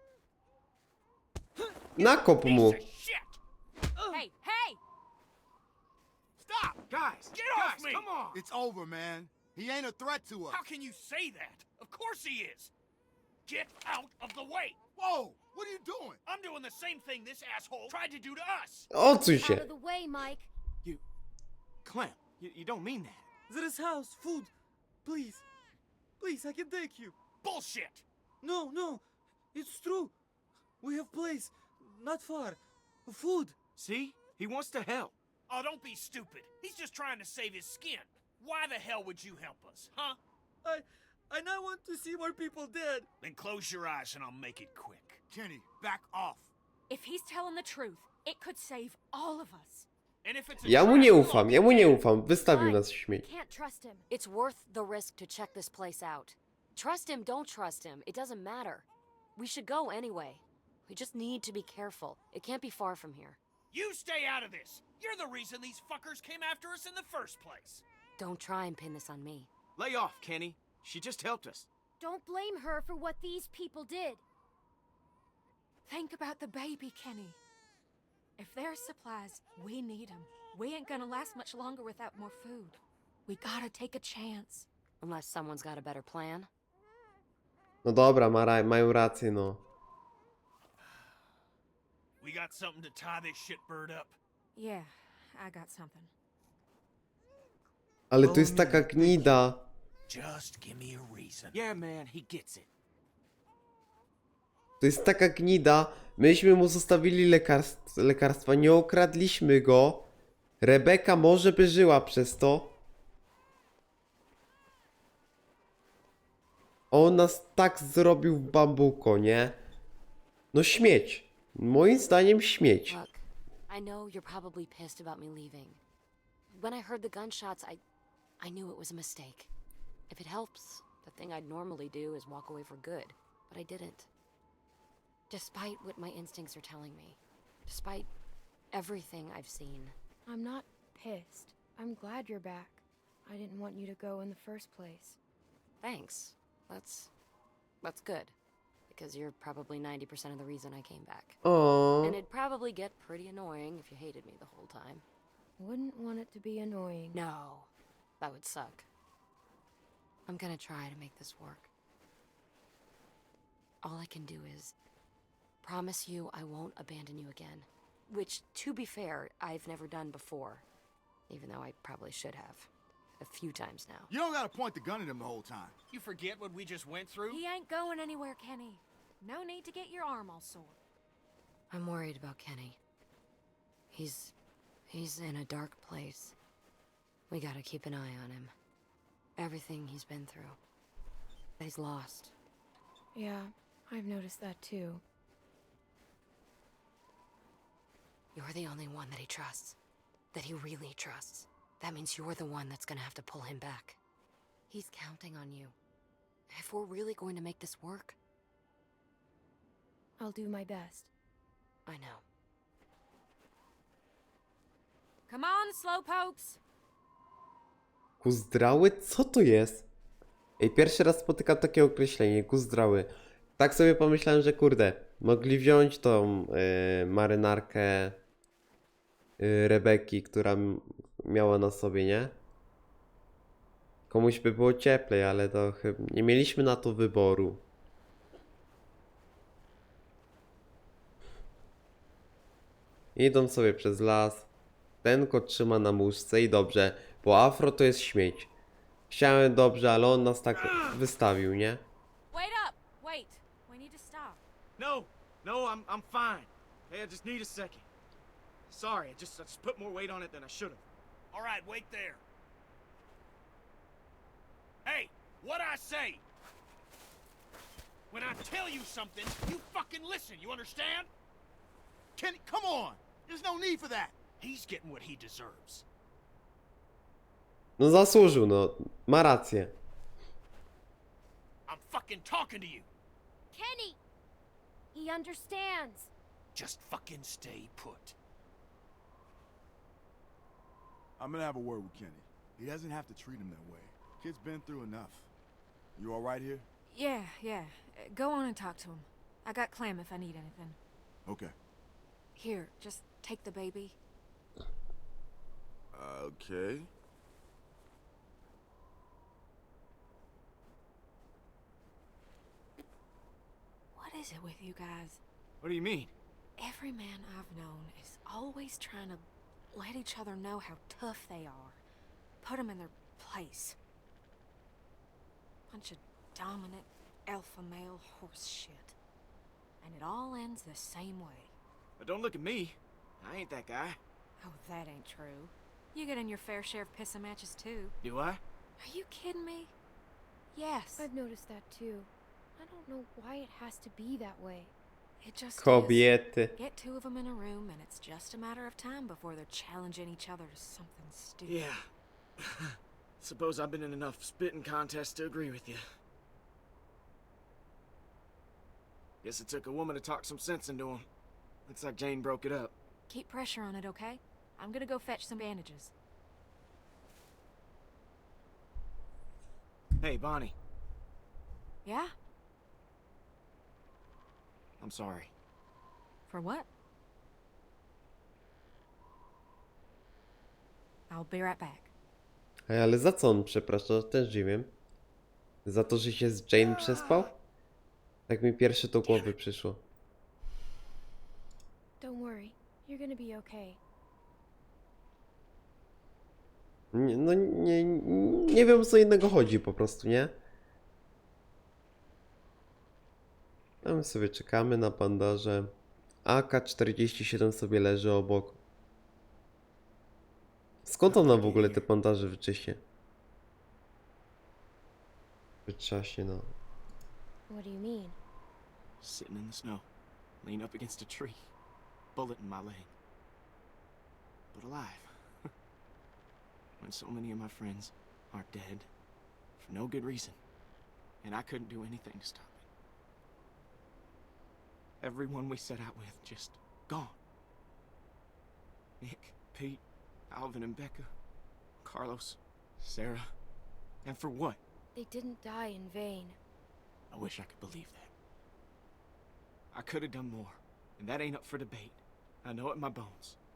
nakop mu! Piece! Hey, hey! Stop! Guys, Get guys, off me! come on! It's over, man. He ain't a threat to us. How can you say that? Of course he is! Get out of the way! Whoa! What are you doing? I'm doing the same thing this asshole tried to do to us! Oh, Odsuń Out się! of the way, Mike. You, Clem, you, you don't mean that. There is house, food. Please. Please, I can take you. Bullshit! No, no. It's true. We have place. Not far. Food. See? He wants to help. Oh, don't be stupid. He's just trying to save his skin. Why the hell would you help us, huh? I I not want to see more people dead. Then close your eyes and I'll make it quick. Kenny, back off. If he's telling the truth, it could save all of us. And if it's a Ja mu trap, nie ufam, ja mu nie ufam. Wystawił nas w śmieć. Can't trust him. It's worth the risk to check this place out. Trust him, don't trust him. It doesn't matter. We should go anyway. We just need to be careful. It can't be far from here. You stay out of this. You're the reason these fuckers came after us in the first place. Don't try and pin this on me. Lay off, Kenny. She just helped us. Don't blame her for what these people did. Think about the baby, Kenny. If there's supplies, we need them. We ain't gonna last much longer without more food. We gotta take a chance. Unless someone's got a better plan. No dobra, ma ra- mają rację, no. We got something to tie this shitbird up. Yeah, I got something. Ale to jest taka gnida. Just give me a reason. Yeah, man, he gets it. To jest taka gnida. Myśmy mu zostawili lekarstw, lekarstwa, nie okradliśmy go. Rebeka może by żyła przez to. On nas tak zrobił w bambuko, nie? No śmieć. Moim zdaniem śmieć. Look, I know you're probably pissed about me leaving. When I heard the gunshots, I I knew it was a mistake. If it helps, the thing I'd normally do is walk away for good, but I didn't. Despite what my instincts are telling me, despite everything I've seen, I'm not pissed. I'm glad you're back. I didn't want you to go in the first place. Thanks. That's that's good. Because you're probably 90% of the reason I came back. O, And it'd probably get pretty annoying if you hated me the whole time. Wouldn't want it to be annoying. No, that would suck. I'm gonna try to make this work. All I can do is promise you I won't abandon you again. Which, to be fair, I've never done before. Even though I probably should have. A few times now. You don't gotta point the gun at him the whole time. You forget what we just went through? He ain't going anywhere, Kenny. No need to get your arm all sore. I'm worried about Kenny. He's. he's in a dark place. We gotta keep an eye on him. Everything he's been through. He's lost. Yeah, I've noticed that too. You're the only one that he trusts. That he really trusts. That means you're the one that's gonna have to pull him back. He's counting on you. If we're really going to make this work, I'll do my best. I know. Come on, slowpokes. Guzdrały? Co to jest? Ej, pierwszy raz spotykam takie określenie, guzdrały. Tak sobie pomyślałem, że kurde, mogli wziąć tą y, marynarkę Rebeki, która miała na sobie, nie? Komuś by było cieplej, ale to chyba nie mieliśmy na to wyboru. Idą sobie przez las. Ten kot trzyma na muszce i dobrze, bo afro to jest śmieć. Chciałem dobrze, ale on nas tak wystawił, nie? Wait up. Wait. We need to stop. No, no, I'm I'm fine. Hey, I just need a second. Sorry, I just I just put more weight on it than I should have. All right, wait there. Hey, what I say? When I tell you something, you fucking listen, you understand? Kenny, come on! There's no need for that. He's getting what he deserves. No zasłużył, no. Ma rację. I'm fucking talking to you. Kenny! He understands. Just fucking stay put. I'm gonna have a word with Kenny. He doesn't have to treat him that way. Kid's been through enough. You alright here? Yeah, yeah. Uh, Go on and talk to him. I got Clem if I need anything. Okay. Here, just take the baby. Okay. What is it with you guys? What do you mean? Every man I've known is always trying to let each other know how tough they are. Put them in their place. Bunch of dominant alpha male horse shit. And it all ends the same way. But don't look at me. I ain't that guy. Oh, that ain't true. You get in your fair share of pissing matches too. Do I? Are you kidding me? Yes. I've noticed that too. I don't know why it has to be that way. It just is. Kobiety. Get two of them in a room, and it's just a matter of time before they're challenging each other to something stupid. Yeah. Suppose I've been in enough spitting contests to agree with you. Guess it took a woman to talk some sense into him. Looks like Jane broke it up. Keep pressure on it, okay? I'm gonna go fetch some bandages. Hey, Bonnie. Yeah? I'm sorry. For what? I'll be right back. Ej, ale za co on przeprasza? Też nie wiem. Za to, że się z Jane przespał? Tak mi pierwsze do głowy przyszło. Don't worry. You're gonna be okay. Nie, no nie, nie wiem o co innego chodzi po prostu, nie? A my sobie czekamy na bandaże. AK-47 sobie leży obok. Skąd on nam w ogóle te bandaże wyczyśnie? Wytrzaśnie, no. What do you mean? Sitting in the snow, lean up against a tree, bullet in my leg. But alive. when so many of my friends are dead for no good reason, and I couldn't do anything to stop it. Everyone we set out with just gone. Nick, Pete, Alvin, and Becca, Carlos, Sarah. And for what? They didn't die in vain. I wish I could believe that. I could have done more, and that ain't up for debate. I know it in my bones,